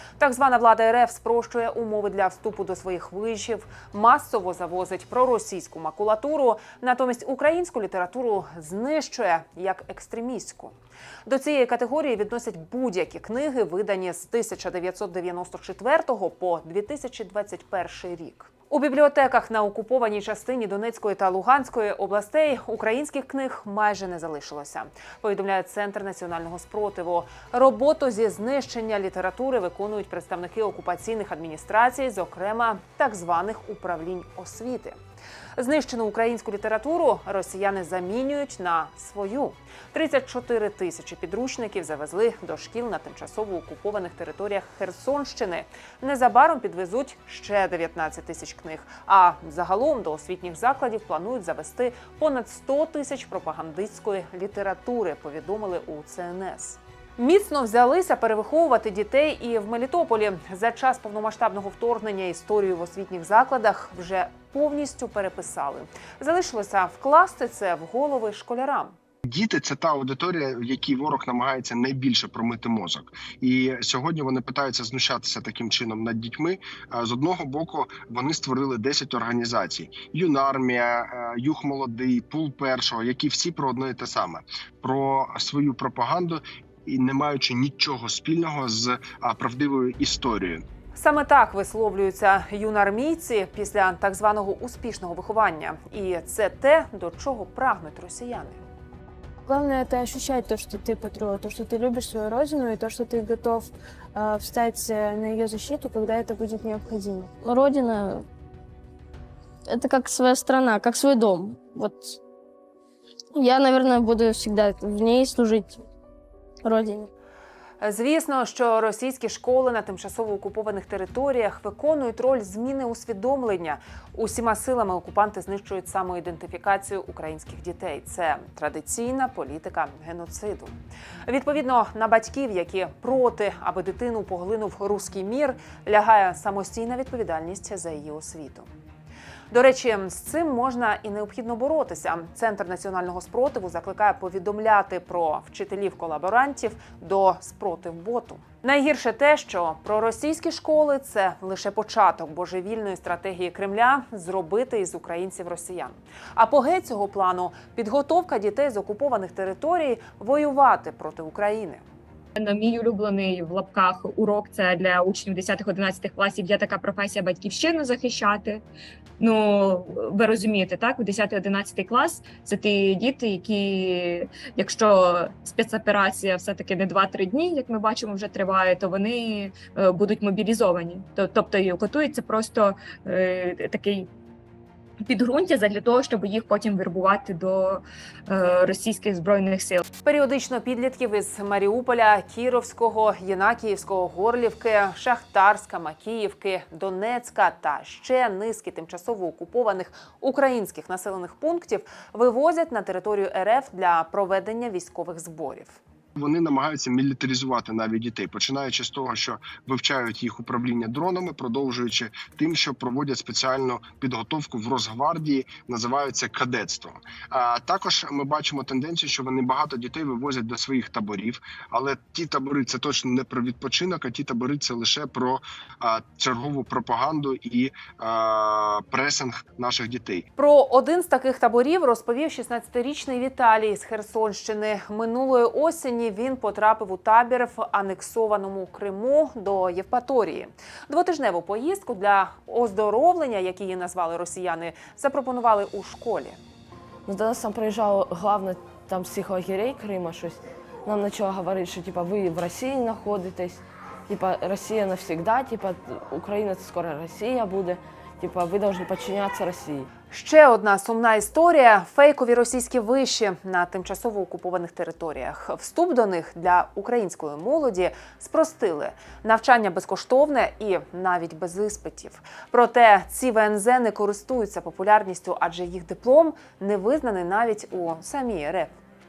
Так звана влада РФ спрощує умови для вступу до своїх вишів, масово завозить проросійську макулатуру, натомість українську літературу знищує як екстремістську. До цієї категорії відносять будь-які книги, видані з 1994 по 2021 рік. У бібліотеках на окупованій частині Донецької та Луганської областей українських книг майже не залишилося. Повідомляє центр національного спротиву. Роботу зі знищення літератури виконують представники окупаційних адміністрацій, зокрема так званих управлінь освіти. Знищену українську літературу росіяни замінюють на свою. 34 тисячі підручників завезли до шкіл на тимчасово окупованих територіях Херсонщини. Незабаром підвезуть ще 19 тисяч книг. А загалом до освітніх закладів планують завести понад 100 тисяч пропагандистської літератури. Повідомили у ЦНС. Міцно взялися перевиховувати дітей і в Мелітополі. За час повномасштабного вторгнення історію в освітніх закладах вже повністю переписали. Залишилося вкласти це в голови школярам. Діти це та аудиторія, в якій ворог намагається найбільше промити мозок, і сьогодні вони питаються знущатися таким чином над дітьми. З одного боку вони створили 10 організацій: юнармія, е, юг молодий, пул першого, які всі про одне і те саме про свою пропаганду і не маючи нічого спільного з правдивою історією. Саме так висловлюються юнармійці після так званого успішного виховання, і це те, до чого прагнуть росіяни. Головне это ощущать то, що ти патриот, то, что ты любишь свою родину і то, що ти готов э, встать на її защиту, коли це буде необхідно. Родина — це як своя страна, як свой дом. Вот я, наверное, буду всегда в ній служити родине. Звісно, що російські школи на тимчасово окупованих територіях виконують роль зміни усвідомлення. Усіма силами окупанти знищують самоідентифікацію українських дітей. Це традиційна політика геноциду. Відповідно на батьків, які проти, аби дитину поглинув руський мір, лягає самостійна відповідальність за її освіту. До речі, з цим можна і необхідно боротися. Центр національного спротиву закликає повідомляти про вчителів-колаборантів до спротив боту. Найгірше те, що проросійські школи це лише початок божевільної стратегії Кремля зробити із українців росіян. Апогей цього плану підготовка дітей з окупованих територій воювати проти України. На мій улюблений в лапках урок це для учнів 10-11 класів. Є така професія батьківщину захищати. Ну ви розумієте, так у 10-11 клас це ті діти, які, якщо спецоперація все таки не 2-3 дні, як ми бачимо, вже триває, то вони е, будуть мобілізовані. То- Тобто готується просто е, такий. Підґрунтя для того, щоб їх потім вербувати до е, російських збройних сил. Періодично підлітків із Маріуполя, Кіровського, Єнакіївського, Горлівки, Шахтарська, Макіївки, Донецька та ще низки тимчасово окупованих українських населених пунктів вивозять на територію РФ для проведення військових зборів. Вони намагаються мілітаризувати навіть дітей, починаючи з того, що вивчають їх управління дронами, продовжуючи тим, що проводять спеціальну підготовку в Росгвардії, називаються кадетством. А також ми бачимо тенденцію, що вони багато дітей вивозять до своїх таборів, але ті табори це точно не про відпочинок, а ті табори це лише про а, чергову пропаганду і а, пресинг наших дітей. Про один з таких таборів розповів 16-річний Віталій з Херсонщини. Минулої осені він потрапив у табір в анексованому Криму до Євпаторії. Двотижневу поїздку для оздоровлення, як її назвали росіяни, запропонували у школі. Ну, до нас там приїжджав главний там цих лагерей Крима щось. Нам почало говорити, що типа ви в Росії знаходитесь, типа Росія навсегда, типа Україна це скоро Росія буде. Типа ви повинні підчинятися Росії. Ще одна сумна історія: фейкові російські виші на тимчасово окупованих територіях. Вступ до них для української молоді спростили навчання безкоштовне і навіть без іспитів. Проте ці ВНЗ не користуються популярністю, адже їх диплом не визнаний навіть у самій РФ.